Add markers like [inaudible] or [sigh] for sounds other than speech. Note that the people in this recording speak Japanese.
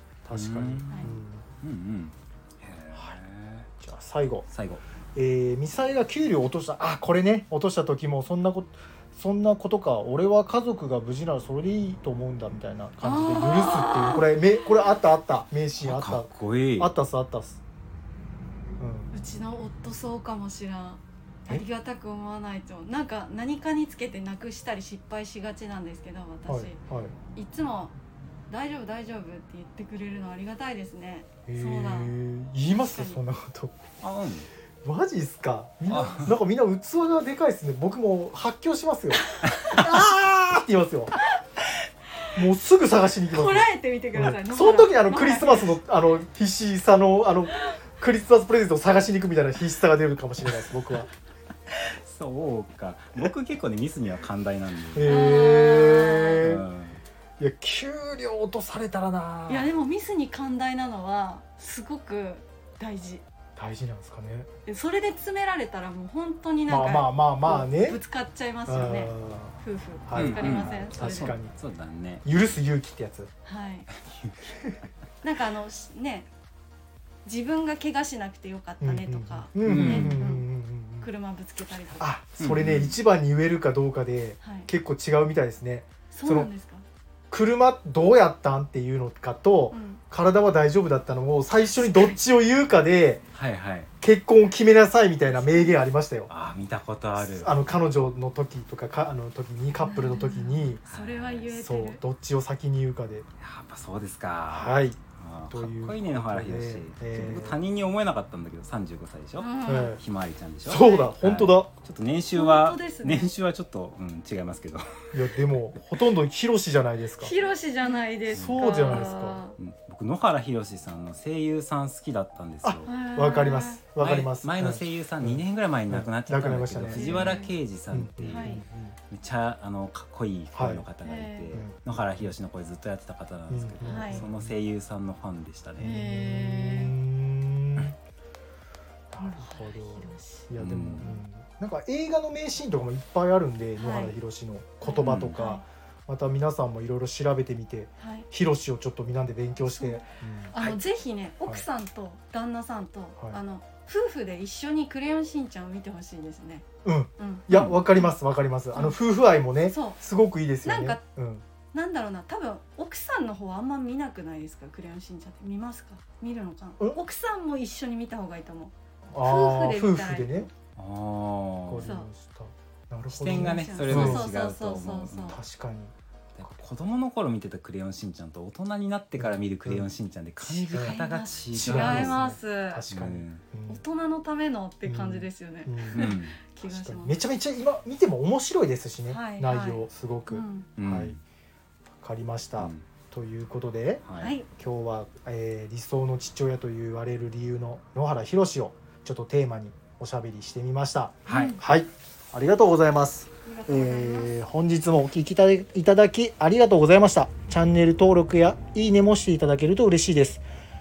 確かに、うんうんうんうんへえじゃあ最後最後えー、ミサイが給料落としたあこれね落とした時もそんなことそんなことか俺は家族が無事ならそれでいいと思うんだみたいな感じで許すっていうあーこれ [laughs] めこれあったあった名シーンあっかったこいいあったっすあったっす、うちの夫そうかもしらんありがたく思わないとなんか何かにつけてなくしたり失敗しがちなんですけどはい私、はいい、つも「大丈夫大丈夫」って言ってくれるのありがたいですねへーそうだ言います確かにそんなことあうんマジっすかみんなあなんかみんな器がでかいっすね僕もう発狂しますよあーって言いますよもうすぐ探しに行きますこらえてみてください、はいその時にあの野ク原リスマスのあの必死さのあのクリスマスプレゼントを探しに行くみたいな必死さが出るかもしれないです僕はそうか僕結構ねミスには寛大なんで、へうんえいや給料落とされたらないやでもミスに寛大なのはすごく大事大事なんですかねそれで詰められたらもう本当になんまか、あまあまあまあねぶつかっちゃいますよね夫婦あーぶつかりません、うんそれで確かにそうだねうん許す勇気ってやつはい。なんかあのしね、自分が怪我しなくてよかったねとか、うんうんうんうんうんうんうんうん車ぶつけたりとか。あそれね、うん一番に言えるかどうかではい。結構違うみたいですねそうなんですか。車どうやったんっていうのかとうん。体は大丈夫だったのを最初にどっちを言うかではいはい結婚を決めなさいみたいな名言ありましたよあー見たことあるあの彼女の時とかかあの時にカップルの時にそれは言えてる。そうどっちを先に言うかでやっぱそうですかはいあーというかっこいいね野原ひろしえー僕他人に思えなかったんだけど35歳でしょ、うんえひまわりちゃんでしょそうだ本当だ、ちょっと年収は、本当ですね年収はちょっと、うん、違いますけど、い、やでもほとんどヒロシじゃないですかヒロシじゃないですか。そうじゃないですかうん僕野原ひろしさんの声優さん好きだったんですよはい。わかりますわかります前前の声優さん、うん2年ぐらい前に亡くなっちゃったんだけど、亡くなりましたね藤原啓治さんってういんう、はいめっちゃあのかっこいい声の方がいて、はいうん野原ひろしの声ずっとやってた方なんですけど、うんはいその声優さんのファンでしたうへね、ーんなるほどヒロシいやでも、うんうんなんか映画の名シーンとかもいっぱいあるんで、い野原ひろしの言葉とか、はまた皆さんもいろいろ調べてみていはい。ひろしをちょっとみんなで勉強して、そううんあはのいぜひね、奥さんと旦那さんとはいあの夫婦で一緒にクレヨンしんちゃんを見てほしいですね。うんうん。いやわかりますわかりますあのうん夫婦愛もねそうすごくいいですよねなんかうん、なんだろうな多分奥さんの方はあんま見なくないですか「クレヨンしんちゃん」って見ますか見るのかなうん奥さんも一緒に見た方がいいと思うあー夫婦で夫見たら婦でねあわかーりましたなるほど、視点がねそれぞれ違うと思うそうそうそうそうそう確かにやっぱ子供の頃見てた「クレヨンしんちゃん」と大人になってから見る「クレヨンしんちゃん」で感じ方が違う違い違まいますす確かに、大人のためのって感じですよね、うんうんうん気が確しかにまめすちゃめちゃ今見ても面白いですしね、はい内容すごく、うわんうんはいかりました、うんということでははいい今日は、えー理想の父親と言われる理由の野原ひろしをちょっとテーマにおしゃべりしてみましたはいうんはいありがとうございますありがとうございます、えー本日もお聞きいただいただきありがとうございましたチャンネル登録やいいねもしていただけると嬉しいです